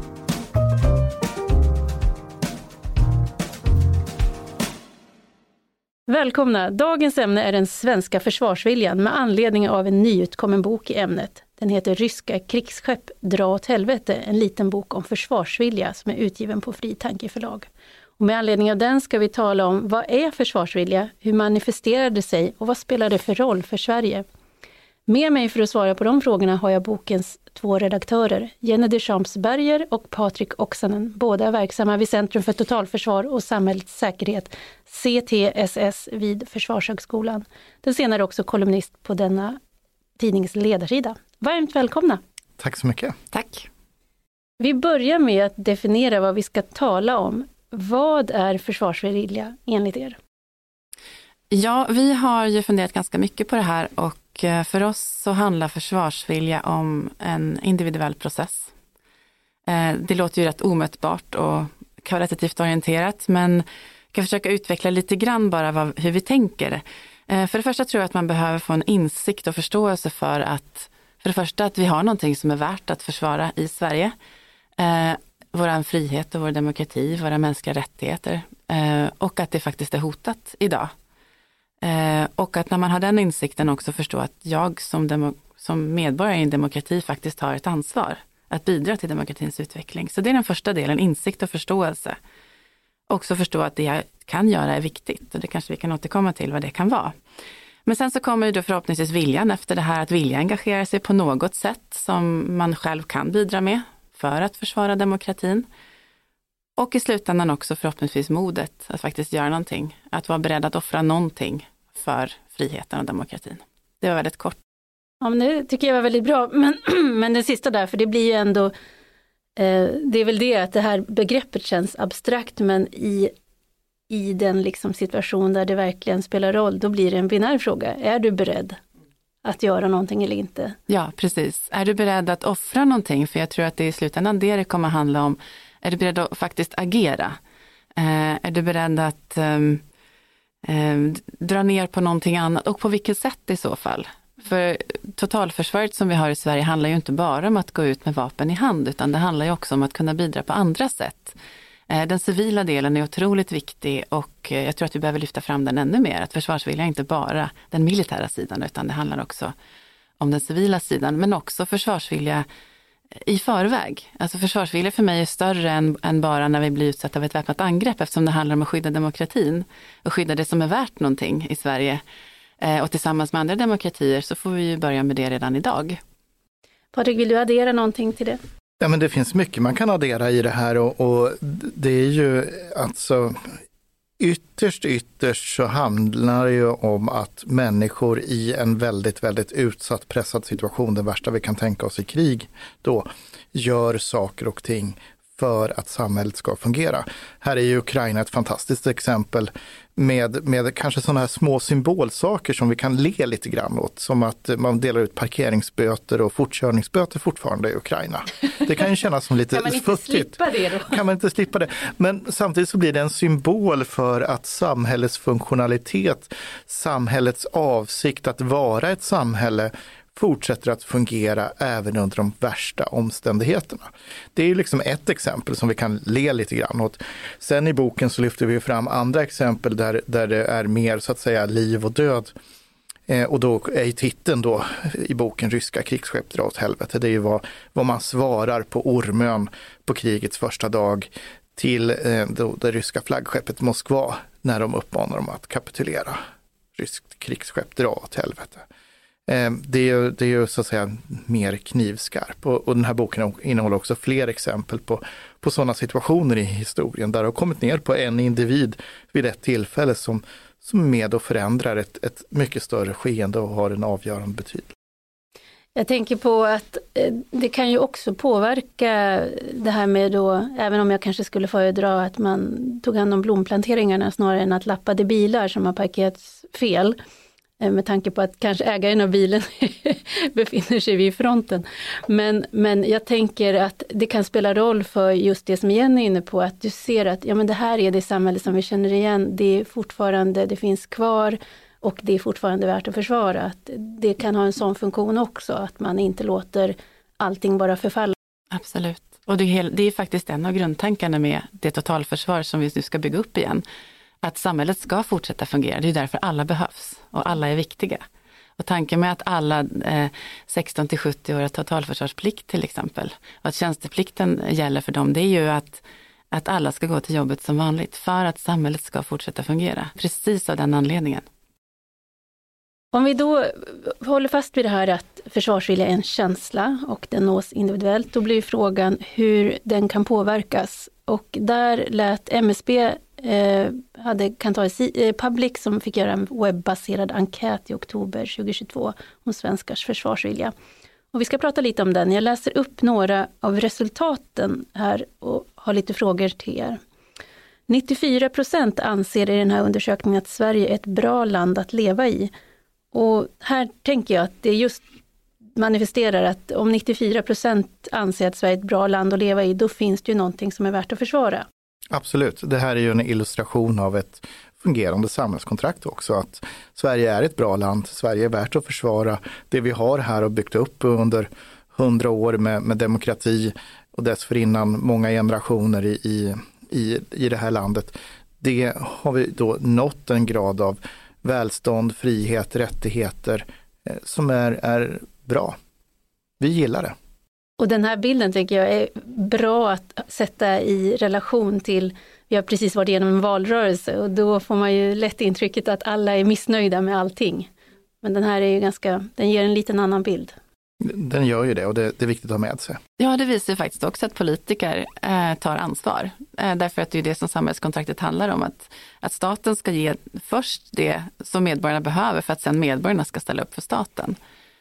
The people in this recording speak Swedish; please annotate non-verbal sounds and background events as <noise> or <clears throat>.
Välkomna! Dagens ämne är den svenska försvarsviljan med anledning av en nyutkommen bok i ämnet. Den heter Ryska krigsskepp dra åt helvete, en liten bok om försvarsvilja som är utgiven på Fri Tanke förlag. Och med anledning av den ska vi tala om vad är försvarsvilja, hur manifesterar det sig och vad spelar det för roll för Sverige? Med mig för att svara på de frågorna har jag bokens två redaktörer, Jenny Deschamps Berger och Patrik Oksanen, båda verksamma vid Centrum för totalförsvar och samhällets säkerhet, CTSS, vid Försvarshögskolan. Den senare också kolumnist på denna tidnings ledarsida. Varmt välkomna! Tack så mycket! Tack! Vi börjar med att definiera vad vi ska tala om. Vad är försvarsvilja enligt er? Ja, vi har ju funderat ganska mycket på det här och eh, för oss så handlar försvarsvilja om en individuell process. Eh, det låter ju rätt omätbart och kvalitativt orienterat, men jag kan försöka utveckla lite grann bara vad, hur vi tänker. Eh, för det första tror jag att man behöver få en insikt och förståelse för att för det första att vi har någonting som är värt att försvara i Sverige vår frihet och vår demokrati, våra mänskliga rättigheter eh, och att det faktiskt är hotat idag. Eh, och att när man har den insikten också förstå att jag som, demo, som medborgare i en demokrati faktiskt har ett ansvar att bidra till demokratins utveckling. Så det är den första delen, insikt och förståelse. Också förstå att det jag kan göra är viktigt och det kanske vi kan återkomma till vad det kan vara. Men sen så kommer ju då förhoppningsvis viljan efter det här att vilja engagera sig på något sätt som man själv kan bidra med för att försvara demokratin. Och i slutändan också förhoppningsvis modet att faktiskt göra någonting. Att vara beredd att offra någonting för friheten och demokratin. Det var väldigt kort. Ja, men det tycker jag var väldigt bra. Men, <clears throat> men det sista där, för det blir ju ändå, eh, det är väl det att det här begreppet känns abstrakt, men i, i den liksom situation där det verkligen spelar roll, då blir det en binär fråga. Är du beredd att göra någonting eller inte. Ja, precis. Är du beredd att offra någonting? För jag tror att det är i slutändan det det kommer handla om. Är du beredd att faktiskt agera? Eh, är du beredd att eh, eh, dra ner på någonting annat och på vilket sätt i så fall? För totalförsvaret som vi har i Sverige handlar ju inte bara om att gå ut med vapen i hand, utan det handlar ju också om att kunna bidra på andra sätt. Eh, den civila delen är otroligt viktig och eh, jag tror att vi behöver lyfta fram den ännu mer. Att försvarsvilja är inte bara den militära sidan utan det handlar också om den civila sidan men också försvarsvilja eh, i förväg. Alltså försvarsvilja för mig är större än, än bara när vi blir utsatta av ett väpnat angrepp eftersom det handlar om att skydda demokratin och skydda det som är värt någonting i Sverige. Eh, och tillsammans med andra demokratier så får vi ju börja med det redan idag. Patrik, vill du addera någonting till det? Ja, men det finns mycket man kan addera i det här och, och det är ju alltså Ytterst, ytterst så handlar det ju om att människor i en väldigt, väldigt utsatt, pressad situation, det värsta vi kan tänka oss i krig, då gör saker och ting för att samhället ska fungera. Här är ju Ukraina ett fantastiskt exempel med, med kanske sådana här små symbolsaker som vi kan le lite grann åt. Som att man delar ut parkeringsböter och fortkörningsböter fortfarande i Ukraina. Det kan ju kännas som lite futtigt. Kan man inte slippa det då? Kan man inte slippa det? Men samtidigt så blir det en symbol för att samhällets funktionalitet, samhällets avsikt att vara ett samhälle fortsätter att fungera även under de värsta omständigheterna. Det är liksom ett exempel som vi kan le lite grann åt. Sen i boken så lyfter vi fram andra exempel där, där det är mer så att säga liv och död. Eh, och då är titeln då i boken Ryska krigsskepp dra åt helvete. Det är ju vad, vad man svarar på Ormön på krigets första dag till eh, då, det ryska flaggskeppet Moskva när de uppmanar dem att kapitulera. Ryskt krigsskepp dra åt helvete. Eh, det är, det är så att säga mer knivskarp. Och, och den här boken innehåller också fler exempel på, på sådana situationer i historien. Där det har kommit ner på en individ vid ett tillfälle som, som är med och förändrar ett, ett mycket större skeende och har en avgörande betydelse. Jag tänker på att eh, det kan ju också påverka det här med då, även om jag kanske skulle föredra att man tog hand om blomplanteringarna snarare än att lappade bilar som har parkerats fel. Eh, med tanke på att kanske ägaren av bilen <laughs> befinner sig vid fronten. Men, men jag tänker att det kan spela roll för just det som Jenny är inne på, att du ser att ja, men det här är det samhälle som vi känner igen, det är fortfarande, det finns kvar och det är fortfarande värt att försvara. Att det kan ha en sån funktion också, att man inte låter allting bara förfalla. Absolut. Och det är, det är faktiskt en av grundtankarna med det totalförsvar som vi nu ska bygga upp igen att samhället ska fortsätta fungera. Det är därför alla behövs och alla är viktiga. Och tanken med att alla eh, 16 till 70 år har totalförsvarsplikt till exempel, och att tjänsteplikten gäller för dem, det är ju att, att alla ska gå till jobbet som vanligt för att samhället ska fortsätta fungera. Precis av den anledningen. Om vi då håller fast vid det här att försvarsvilja är en känsla och den nås individuellt, då blir frågan hur den kan påverkas. Och där lät MSB eh, hade Kantar eh, Public som fick göra en webbaserad enkät i oktober 2022 om svenskars försvarsvilja. Och vi ska prata lite om den. Jag läser upp några av resultaten här och har lite frågor till er. 94 procent anser i den här undersökningen att Sverige är ett bra land att leva i. Och här tänker jag att det just manifesterar att om 94 procent anser att Sverige är ett bra land att leva i, då finns det ju någonting som är värt att försvara. Absolut, det här är ju en illustration av ett fungerande samhällskontrakt också. Att Sverige är ett bra land, Sverige är värt att försvara. Det vi har här och byggt upp under hundra år med, med demokrati och dessförinnan många generationer i, i, i, i det här landet. Det har vi då nått en grad av välstånd, frihet, rättigheter eh, som är, är bra. Vi gillar det. Och den här bilden tänker jag är bra att sätta i relation till, vi har precis varit igenom en valrörelse och då får man ju lätt intrycket att alla är missnöjda med allting. Men den här är ju ganska, den ger en liten annan bild. Den gör ju det och det, det är viktigt att ha med sig. Ja, det visar ju faktiskt också att politiker eh, tar ansvar. Eh, därför att det är det som samhällskontraktet handlar om. Att, att staten ska ge först det som medborgarna behöver för att sen medborgarna ska ställa upp för staten.